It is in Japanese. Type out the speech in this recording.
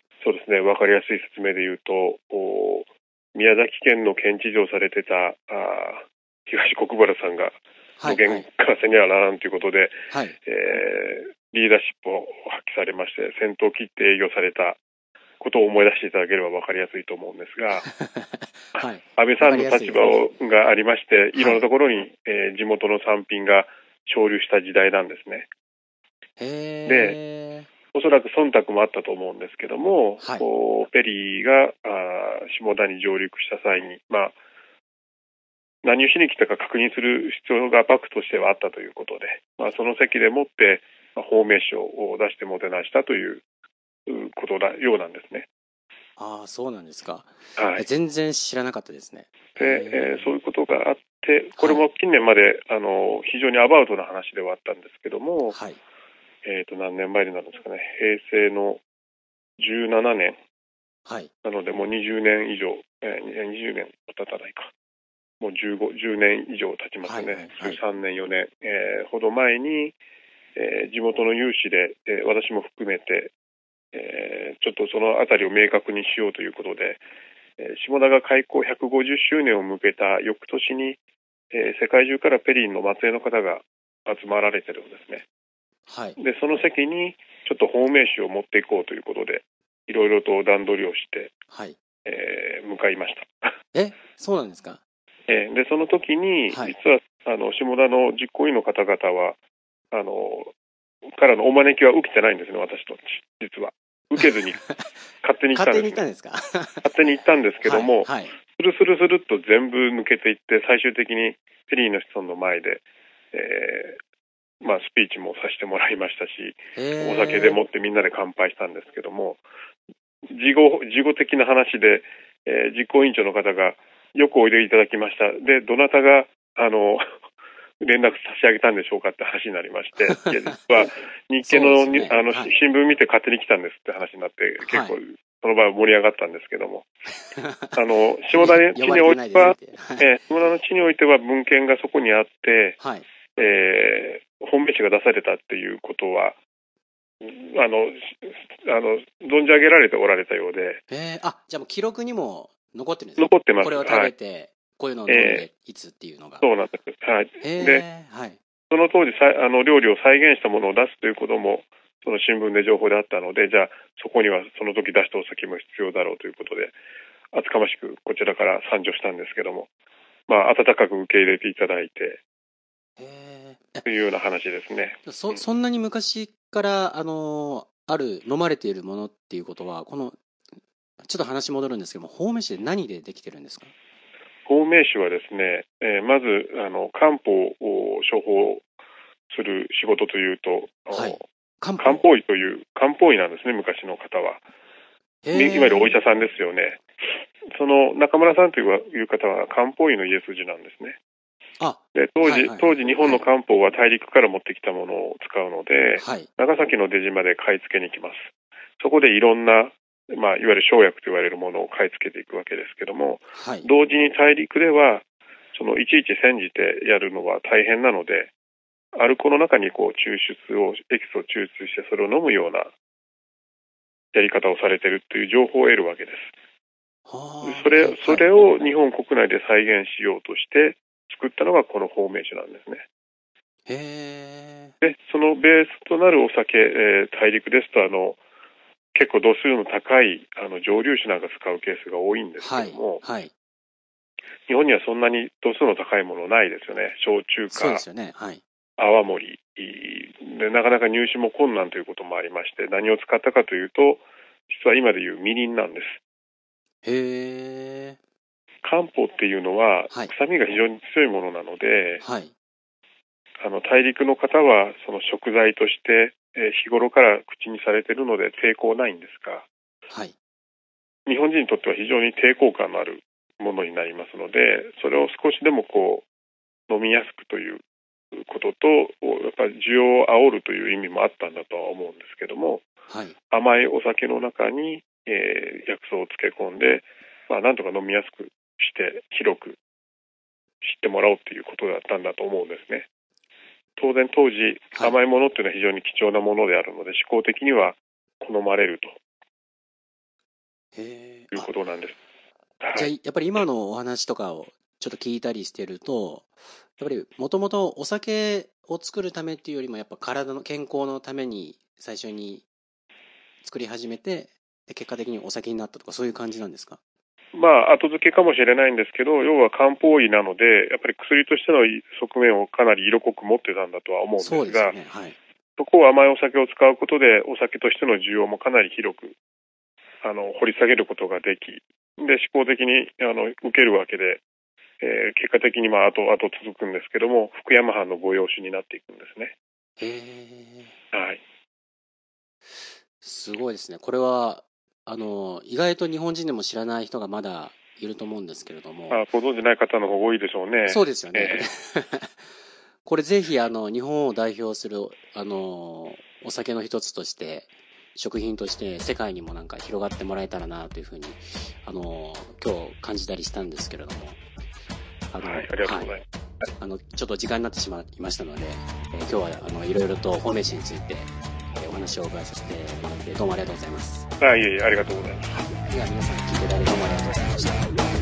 そうですね分かりやすい説明で言うとお宮崎県の県知事をされてたあー東国原さんがはい無はい限からせにはならんということで、はいえーリーダーシップを発揮されまして先頭を切って営業されたことを思い出していただければ分かりやすいと思うんです が はい安倍さんの立場をがありましていいろんなところに、えー地元の産品が潮流した時代なんですねへえおそらく忖度もあったと思うんですけども、はいこうペリーがあー下田に上陸した際に、まあ、何をしに来たか確認する必要が幕府としてはあったということで、まあ、その席でもって、まあ、芳名書を出してもてなしたといううことだようなんですね。ああそうなんですかはい、全然知らなかったですねで、えーそうういうことがあってこれも近年まで、あの非常にアバウトな話ではあったんですけども、はいえー、と何年前になるんですかね平成の17年はいなので、もう20年以上、えー、20年は経たないか、もう15、10年以上経ちますね、はいはいはい13年、4年、えーほど前に、えー地元の有志で、えー私も含めて、えーちょっとそのあたりを明確にしようということで、えー下田が開港150周年を向けた翌年に、えー世界中からペリーの末裔の方が集まられてるんですね。はいでその席にちょっと芳名酒を持っていこうということで、いろいろと段取りをして、はいえー向かいました、 えそうなんですかえーでその時に、はい実はあの下田の実行委員の方々はあのからのお招きは受けてないんですね私と実は受けず に勝手に行った勝んです、手に行ったんね、ですか勝手に行ったんですけども、はいはいスルスルスルっと全部抜けていって最終的にペリーの子孫の前で、えーまあ、スピーチもさせてもらいましたしへおー酒 でもってみんなで乾杯したんですけども、事後事後的な話で、えー実行委員長の方が、よくおいでいただきました、で、どなたがあの 連絡差し上げたんでしょうかって話になりま して、いや実は日経の,、そうですねあのはい新聞見て勝手に来たんですって話になって、結構、はその場は盛り上がったんですけども、あの下田の 地においては、てないですねえー下田の地においては文献がそこにあって、はい。えー本命誌が出されたっていうことは、あの、しあの存じ上げられておられたようで、えー、あ、じゃあもう記録にも残ってるんですね残ってます。これを食はべい。て、こういうのを飲んで、いつっていうのが。そうなんです。はい。へでーはい。その当時、さあの料理を再現したものを出すということも、その新聞で情報であったので、じゃあ、そこにはその時出したお酒も必要だろうということで、厚かましくこちらから参上したんですけども、まあ、温かく受け入れていただいて、へというような話ですね。ーそ、そんなに昔から、あのーある、飲まれているものっていうことは、この、ちょっと話戻るんですけども、方面紙で何でできてるんですか芳名酒はですね、えーまずあの漢方を処方する仕事というと、あのはい漢漢方医という漢方医なんですね昔の方は、へいーわゆるお医者さんですよねその中村さんといういう方は漢方医の家筋なんですねあ、で当時、はいはい当時日本の漢方は大陸から持ってきたものを使うので、はい。長崎の出島で買い付けに行きますそこでいろんな、まあ、いわゆる生薬と言われるものを買い付けていくわけですけどもはい。同時に大陸では、そのいちいち煎じてやるのは大変なので、アルコールの中にこう抽出を、エキスを抽出してそれを飲むようなやり方をされてるっていう情報を得るわけです。はでそあはれいそれを日本国内で再現しようとして作ったのがこのフォーメーションなんですね。へえで、そのベースとなるお酒、えー大陸ですと、あの、結構度数の高いあの蒸留酒なんか使うケースが多いんですはけいども、はい日本にはそんなに度数の高いものないですよね。焼酎そうでかすよねはい泡盛で、なかなか入手も困難ということもありまして、何を使ったかというと、実は今でいうみりんなんです。へえ漢方っていうのは、はい臭みが非常に強いものなので、はいあの大陸の方はその食材として、えー日頃から口にされてるので抵抗ないんですが、はい日本人にとっては非常に抵抗感のあるものになりますので、それを少しでもこう飲みやすくということと、やっぱり需要を煽るという意味もあったんだとは思うんですけども、はい甘いお酒の中に、えー薬草を漬け込んで、まあ、なんとか飲みやすくして広く知ってもらおうっていうことだったんだと思うんですね当然当時はい甘いものっていうのは非常に貴重なものであるので、思考的には好まれるとへえいうことなんです、はじゃあい、やっぱり今のお話とかをちょっと聞いたりしてるとやっぱりもともとお酒を作るためっていうよりもやっぱ体の健康のために最初に作り始めてで結果的にお酒になったとかそういう感じなんですかまあ後付けかもしれないんですけど要は漢方医なのでやっぱり薬としての側面をかなり色濃く持ってたんだとは思うんですそがうですよねはいそこを甘いお酒を使うことで、お酒としての需要もかなり広く、あの、掘り下げることができ、で、思考的に、あの、受けるわけで、えー結果的に、まあ、あと、あと続くんですけども、福山藩の御用種になっていくんですね。へえはい。すごいですね。これは、あの、意外と日本人でも知らない人がまだいると思うんですけれども。まあ、ご存じない方の方が多いでしょうね。そうですよえ。ね これぜひ、あの、日本を代表する、あの、お酒の一つとして、食品として世界にもなんか広がってもらえたらなというふうに、あの、今日感じたりしたんですけれども。あのはい、ありがとうございます。あの、ちょっと時間になってしまいましたので、えー今日は、あの、いろいろと方面誌について、えーお話をお伺いさせてもらって、どうもありがとうございます。あ、いえいえ、ありがとうございます。では皆さん聞いていただいてどうもありがとうございました。